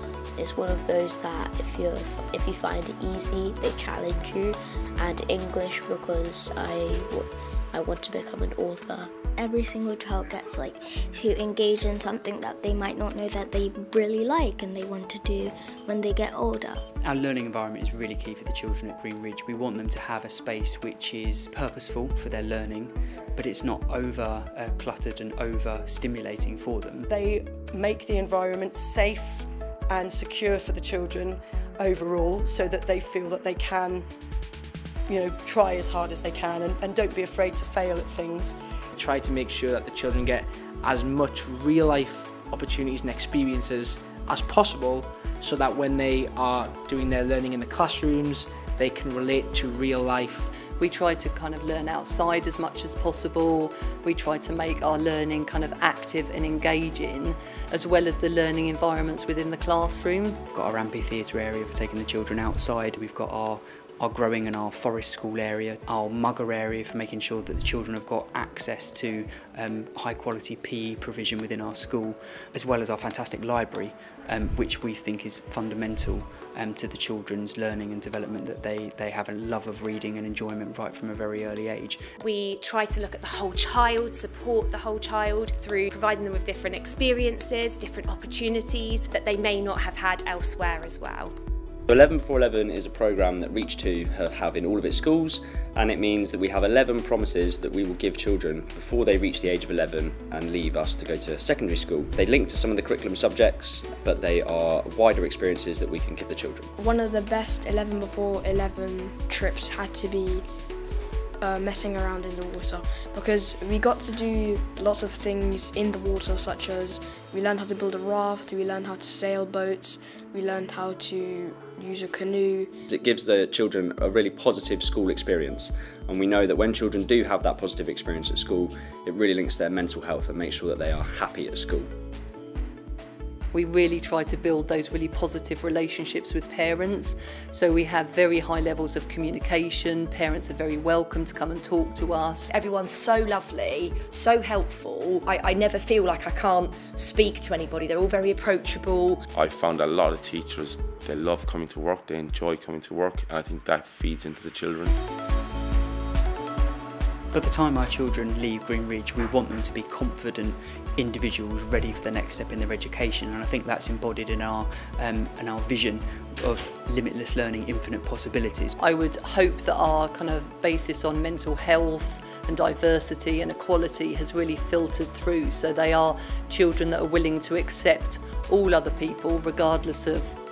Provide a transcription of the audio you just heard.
it's one of those that if you if you find it easy, they challenge you, and English because I I want to become an author every single child gets like to engage in something that they might not know that they really like and they want to do when they get older. Our learning environment is really key for the children at Green Ridge. We want them to have a space which is purposeful for their learning, but it's not over uh, cluttered and over stimulating for them. They make the environment safe and secure for the children overall so that they feel that they can you know, try as hard as they can and, and don't be afraid to fail at things. Try to make sure that the children get as much real life opportunities and experiences as possible so that when they are doing their learning in the classrooms, they can relate to real life. We try to kind of learn outside as much as possible. We try to make our learning kind of active and engaging, as well as the learning environments within the classroom. We've got our amphitheatre area for taking the children outside. We've got our our growing in our forest school area, our MUGA area for making sure that the children have got access to um, high quality PE provision within our school, as well as our fantastic library, um, which we think is fundamental um, to the children's learning and development that they, they have a love of reading and enjoyment right from a very early age. We try to look at the whole child, support the whole child through providing them with different experiences, different opportunities that they may not have had elsewhere as well. 11 for 11 is a programme that REAch2 have in all of its schools and it means that we have 11 promises that we will give children before they reach the age of 11 and leave us to go to secondary school. They link to some of the curriculum subjects but they are wider experiences that we can give the children. One of the best 11 before 11 trips had to be uh, messing around in the water because we got to do lots of things in the water such as we learned how to build a raft, we learned how to sail boats, we learned how to use a canoe. It gives the children a really positive school experience and we know that when children do have that positive experience at school it really links their mental health and makes sure that they are happy at school we really try to build those really positive relationships with parents. So we have very high levels of communication. Parents are very welcome to come and talk to us. Everyone's so lovely, so helpful. I, I never feel like I can't speak to anybody. They're all very approachable. I found a lot of teachers, they love coming to work, they enjoy coming to work, and I think that feeds into the children. By the time our children leave Green Ridge, we want them to be confident individuals ready for the next step in their education, and I think that's embodied in our um, in our vision of limitless learning, infinite possibilities. I would hope that our kind of basis on mental health and diversity and equality has really filtered through, so they are children that are willing to accept all other people, regardless of